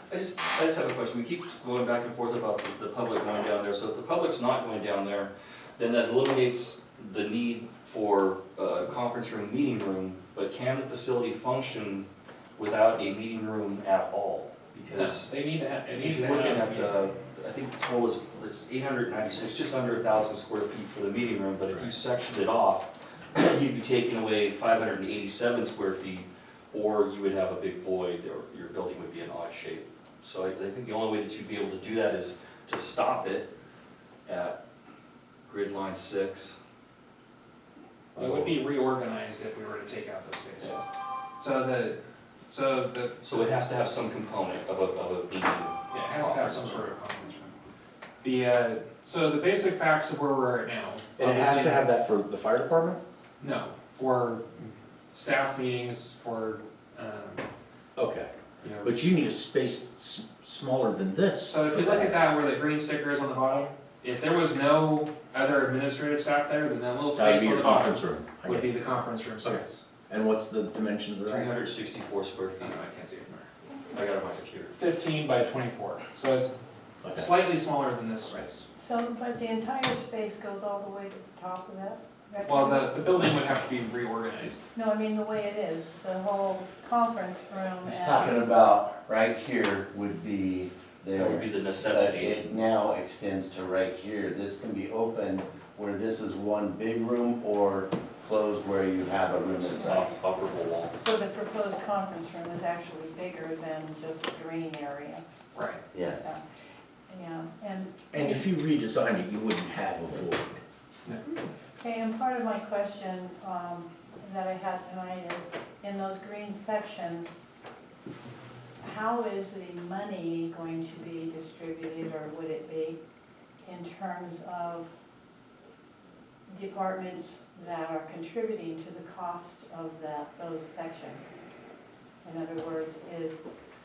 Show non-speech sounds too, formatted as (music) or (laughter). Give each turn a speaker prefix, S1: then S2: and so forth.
S1: I just, I just have a question, we keep going back and forth about the, the public going down there, so if the public's not going down there, then that eliminates the need for a conference room, meeting room, but can the facility function without a meeting room at all? Because
S2: They need to have, it needs
S1: If
S2: to
S1: you're
S2: have.
S1: looking at, uh, I think the total is, it's eight hundred ninety-six, just under a thousand square feet for the meeting room, but if you sectioned it off, (clears throat) you'd be taking away five hundred and eighty-seven square feet, or you would have a big void, or your building would be an odd shape. So I, I think the only way that you'd be able to do that is to stop it at grid line six.
S3: uh,
S2: It would be reorganized if we were to take out those spaces. So the, so the,
S1: So it has to have some component of a, of a meeting.
S2: yeah, it has to have some sort of conference room. The, uh, so the basic facts of where we're at now.
S3: and it has
S2: obviously-
S3: to have that for the fire department?
S2: No, for staff meetings, for, um,
S3: Okay,
S2: you know,
S3: but you need a space s- smaller than this.
S2: So if
S3: for
S2: you look at that where the green sticker is on the bottom, if there was no other administrative staff there, then that little
S3: That would
S2: space
S3: be
S2: on
S3: your
S2: the bottom
S3: conference room. I
S2: would
S3: get it.
S2: be the conference room
S3: Okay.
S2: space.
S3: And what's the dimensions of
S1: Three
S3: that?
S1: hundred sixty-four square
S2: I don't know,
S1: feet,
S2: I can't see it from there.
S1: I got it on my computer.
S2: Fifteen by twenty-four, so it's
S3: Okay.
S2: slightly smaller than this space.
S4: So, but the entire space goes all the way to the top of that?
S2: Well, the, the building would have to be reorganized.
S4: No, I mean, the way it is, the whole conference room
S5: He's
S4: and,
S5: talking about right here would be
S1: That would
S5: there,
S1: be the
S5: but
S1: necessity.
S5: it now extends to right here. This can be open where this is one big room or closed where you have a room
S1: It's
S5: itself.
S1: not operable wall.
S4: so the proposed conference room is actually bigger than just the green area.
S2: Right.
S5: Yeah,
S4: Yeah, Yeah, and,
S3: And if you redesign it, you wouldn't have a void.
S4: okay, and part of my question, um, that I had tonight is, in those green sections, how is the money going to be distributed, or would it be, in terms of departments that are contributing to the cost of that, those sections? In other words, is,